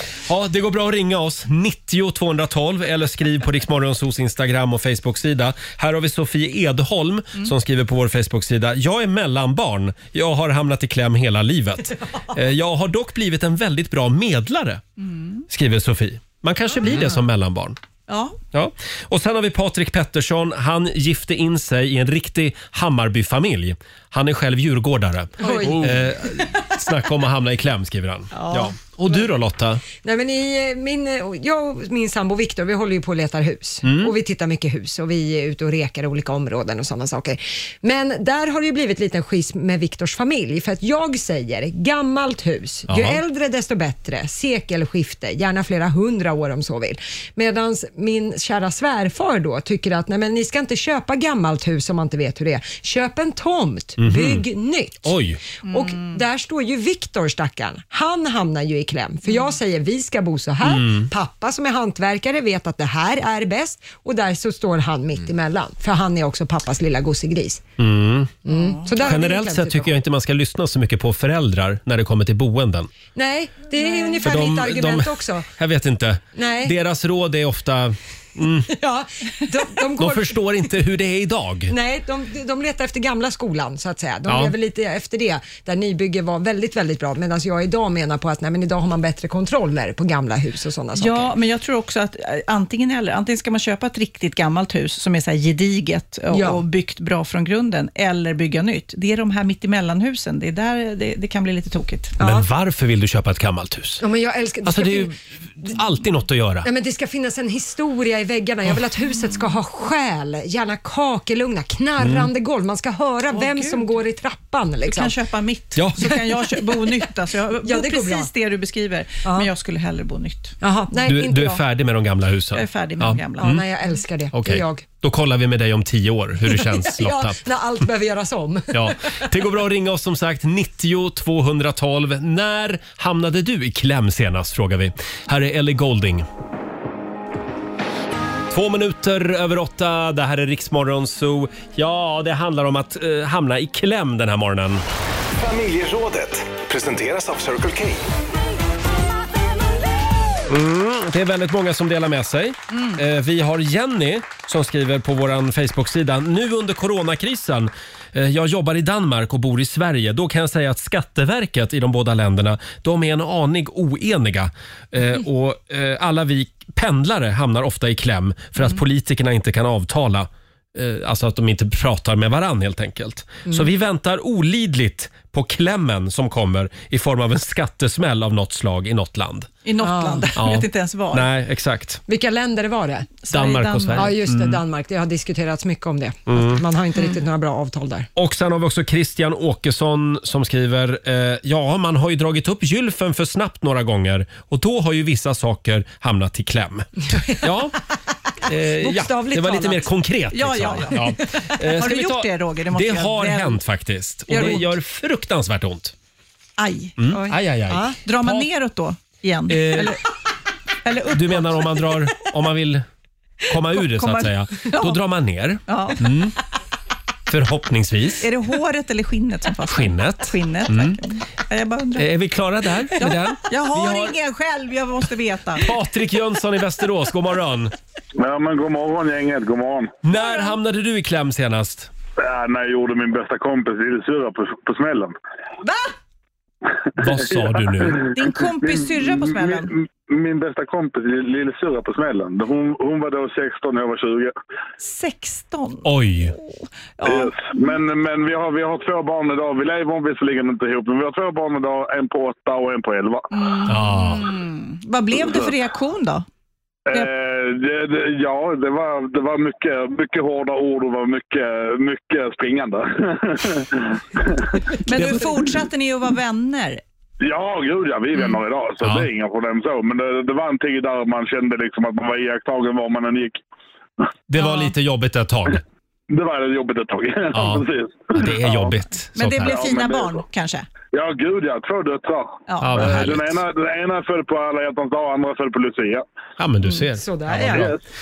ja. Ja, det går bra att ringa oss, 90 212 eller skriv på Riksmorgonsos Instagram och Facebook-sida. Här har vi Sofie Edholm som skriver på vår Facebook-sida. Jag är mellanbarn. Jag har hamnat i kläm hela livet. Eh, Jag har dock blivit en väldigt bra medlare, skriver Sofie. Man kanske blir det som mellanbarn. Ja. Ja. Och sen har vi Patrik Pettersson. Han gifte in sig i en riktig Hammarbyfamilj. Han är själv djurgårdare. Oj. Eh, snacka om att hamna i kläm, skriver han. Ja. Ja. Och du då Lotta? Nej, men i, eh, min, eh, jag och min sambo Viktor, vi håller ju på och letar hus Mm. och vi tittar mycket hus och vi är ute och rekar i olika områden och sådana saker. Men där har det ju blivit lite en schism med Viktors familj för att jag säger gammalt hus, ju Jaha. äldre desto bättre, sekelskifte, gärna flera hundra år om så vill. Medan min kära svärfar då tycker att nej, men ni ska inte köpa gammalt hus om man inte vet hur det är. Köp en tomt, Mhm. bygg nytt. Oj. Mm. Och där står ju Viktor stackarn. Han hamnar ju i kläm. För jag säger vi ska bo så här. Mm. Pappa som är hantverkare vet att det här är bäst. Och där så står han mitt emellan. För han är också pappas lilla gossegris. Mm. Mm. Så där har vi en Generellt klämd sett tycker jag inte man ska lyssna så mycket på föräldrar när det kommer till boenden. Nej, det är ungefär För mitt argument de, också. Jag vet inte. Nej. Deras råd är ofta... Mm, Ja, de, de de går... förstår inte hur det är idag. Nej, de, de letar efter gamla skolan så att säga. De Ja. lever lite efter det, där nybygge var väldigt, väldigt bra. Medan jag idag menar på att nej, men idag har man bättre kontroller på gamla hus och sådana saker. Ja, men jag tror också att eh, antingen eller. Antingen ska man köpa ett riktigt gammalt hus som är så här gediget och, Ja. och byggt bra från grunden, eller bygga nytt. Det är de här mittemellanhusen, det är där det, det kan bli lite tokigt. Men varför vill du köpa ett gammalt hus? Ja, men jag älskar... Alltså ska det är ju fin- alltid något att göra. Nej, men det ska finnas en historia i väggarna. Jag vill att huset ska ha själ, gärna kakelugnar, knarrande Mm. golv. Man ska höra vem som går i trappan. Liksom. kan köpa mitt, Ja. så kan jag kö- bo nytt. Alltså jag, Ja, bo det går precis bra. det du beskriver, men jag skulle hellre bo nytt. Jaha, du, du är färdig med de gamla husen? Jag är färdig med de gamla. Mm. Ja, nej, jag älskar det. Det Okej. är jag. Då kollar vi med dig om tio år hur det känns Lotta. ja, när allt behöver göras om. Ja, det går bra att ringa oss som sagt. 90 212. När hamnade du i kläm senast frågar vi. Här är Ellie Golding. Två minuter över åtta. Det här är Riksmorgon Zoo. Ja, det handlar om att eh, hamna i kläm den här morgonen. Familjerådet presenteras av Circle K. Mm, det är väldigt många som delar med sig. Eh, vi har Jenny som skriver på vår Facebook-sida. Nu under coronakrisen, eh, jag jobbar i Danmark och bor i Sverige. Då kan jag säga att Skatteverket i de båda länderna, de är en aning oeniga. Eh, och eh, alla vi pendlare hamnar ofta i kläm för att politikerna inte kan avtala. Eh, alltså att de inte pratar med varann helt enkelt. Mm. Så vi väntar olidligt på klämmen som kommer i form av en skattesmäll av något slag i något land. I något land, jag Ja. vet inte ens var. Nej, exakt. Vilka länder var det? Sverige, Danmark och Sverige. Ja, just det. Mm. Danmark. Det har diskuterats mycket om det. Mm. Att Man har inte riktigt några bra avtal där. Och sen har vi också Christian Åkesson som skriver eh, “Ja, man har ju dragit upp gylfen för snabbt några gånger och då har ju vissa saker hamnat i kläm.” Ja, Eh, ja, Bokstavligt det var lite talat. mer konkret. Ja, liksom. ja, ja. Har ska du vi gjort det, Roger? Det måste göra har väl- hänt faktiskt. Och Gör det ont. gör fruktansvärt ont. Aj. Mm. Aj, aj, aj. Ja, drar man Ta- neråt då igen? Eh, Eller, eller uppåt? Du menar om man drar, om man vill komma ur det så Komma- att säga. Då Ja. drar man ner. Ja. Mm. Förhoppningsvis. Är det håret eller skinnet som fastnar? Skinnet. Skinnet, Mm. Ja, Jag bara undrar. Eh, Är vi klara där? Med den? Jag har, Vi har- ingen själv, jag måste veta. Patrik Jönsson i Västerås, god morgon. Ja, men god morgon gänget, god morgon. När hamnade du i kläm senast? Äh, när jag gjorde min bästa kompis lillsyrra på, på smällen. Va? Vad sa du nu? Din kompis syrra på smällen? Min, min bästa kompis lill- lillsyrra på smällen. Hon, hon var då 16 och jag var 20. 16? Oj. Yes. Men, men vi, har, vi har två barn idag. Vi lever visserligen inte ihop, men vi har två barn idag. En på åtta och en på elva. Mm. Vad blev det för reaktion då? Eh, det, det, ja, det var, det var mycket, mycket hårda ord och var mycket, mycket springande. Men nu fortsatte ni att vara vänner? Ja, gud ja, vi är vänner idag så det är inga problem så. Men det, det var en tid där man kände liksom att man var iakttagen var man än gick. Det var lite jobbigt ett tag. Det var jobbigt ett tag. Ja. Precis. Ja, det är jobbigt. Men det sånt blev här. fina barn kanske? Ja, gud ja. Två döttrar. Ja, vad Eh, härligt. den, ena, den ena föll på alla hjärtans dag, andra föll på Lucia. Ja, men du Mm, ser. ja. vad bra. Yes.